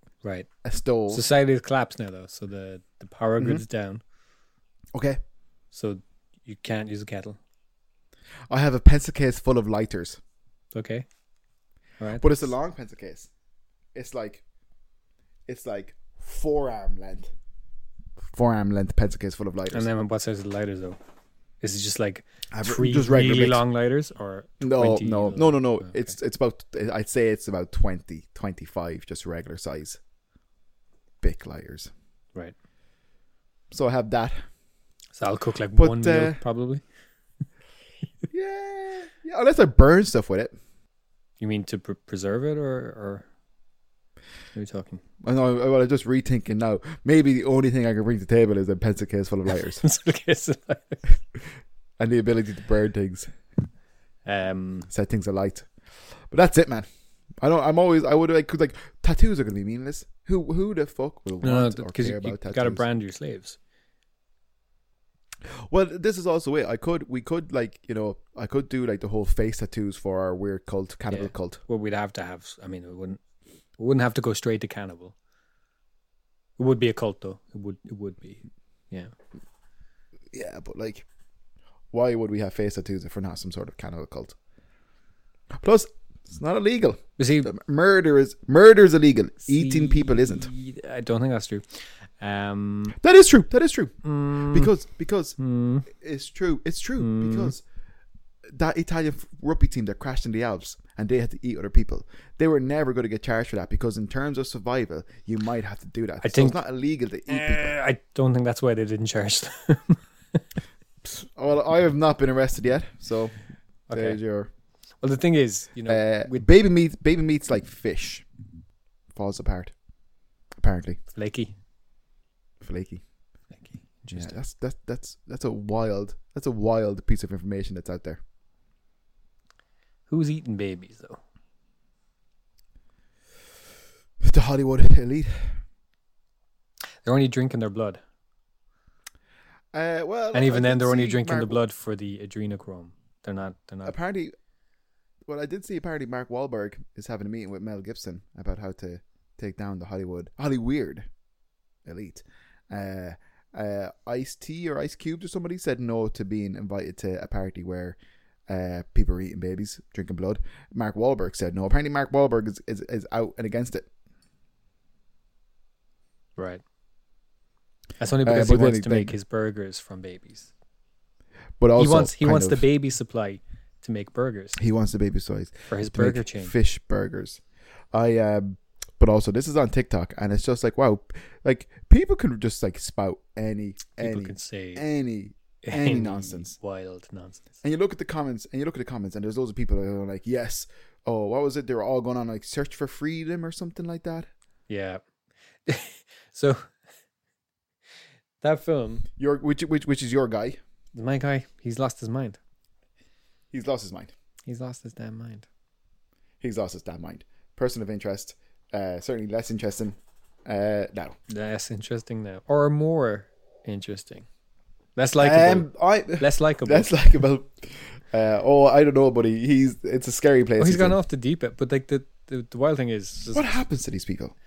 right? a stove. Society has collapsed now, though, so the the power grid's down, okay. so you can't use a kettle. I have a pencil case full of lighters. Okay, all right. But it's a long pencil case. It's like it's like forearm length. Forearm length pencil case full of lighters. and then what size are the lighters though? Is it just like I have three just regular really bits. long lighters, or no, 20 no, little- no, no, no. Okay. It's it's about I'd say it's about 20, 25 just regular size big lighters. right? So I have that. So I'll cook like But, one meal uh, probably. Yeah. Yeah, unless I burn stuff with it. You mean to pre- preserve it, or or what are you talking? I know well, I'm just rethinking now. Maybe the only thing I can bring to the table is a pencil case full of lighters. Pencil case of lighters. and the ability to burn things, Um, set things alight. But that's it, man. I don't. I'm always. I would like because like tattoos are gonna be meaningless. Who who the fuck will no, want no, or because care you, about you tattoos? got to brand your slaves. Well, this is also it. I could we could like you know I could do like the whole face tattoos for our weird cult cannibal Yeah. cult. Well, we'd have to have. I mean, we wouldn't. We wouldn't have to go straight to cannibal. It would be a cult, though. It would. It would be. Yeah. Yeah, but like, why would we have face tattoos if we're not some sort of cannibal cult? Plus, it's not illegal. You see, Murder is murder is illegal. Eating see, people isn't. I don't think that's true. Um, That is true. That is true. mm, Because because mm, it's true. It's true Mm. because that Italian f- rugby team that crashed in the Alps and they had to eat other people. They were never going to get charged for that because in terms of survival, you might have to do that. I so think- it's not illegal to eat uh, people. I don't think that's why they didn't charge them. Well, I have not been arrested yet, so Okay. there's your Well, the thing is, you know, uh, with baby meat. Baby meat's like fish, falls apart. Apparently, flaky. flaky. flaky. Yeah, Interesting. that's that's that's that's a wild that's a wild piece of information that's out there. Who's eating babies though? The Hollywood elite. They're only drinking their blood, Uh, well, and even I then, did they're only see drinking Mark the blood for the adrenochrome. They're not. They're not. apparently, well, I did see apparently Mark Wahlberg is having a meeting with Mel Gibson about how to take down the Hollywood Hollyweird elite. Uh, uh, Ice T or Ice Cubes or somebody said no to being invited to a party where uh, people are eating babies, drinking blood. Mark Wahlberg said no. Apparently, Mark Wahlberg is, is, is out and against it. Right. That's only Uh, because but he then wants it- to then- make his burgers from babies. But also, he wants he kind wants the of- baby supply to make burgers He wants the baby size. for his to make burger chain. fish burgers. I um, but also this is on TikTok, and it's just like wow, like people can just like spout any People any can say any any nonsense. wild nonsense. And you look at the comments, and you look at the comments, and there's loads of people that are like, yes, oh, what was it? They were all going on like search for freedom or something like that. Yeah. so that film, Your which which which is your guy? my guy, he's lost his mind. He's lost his mind. He's lost his damn mind. He's lost his damn mind. Person of interest, uh, certainly less interesting. Uh, now, Less interesting now, or more interesting, less likable, um, I less likable. that's like about. Uh, oh, I don't know, buddy. He's it's a scary place. Oh, he's he's in. gone off the deep end. But like the the, the wild thing is just What happens to these people?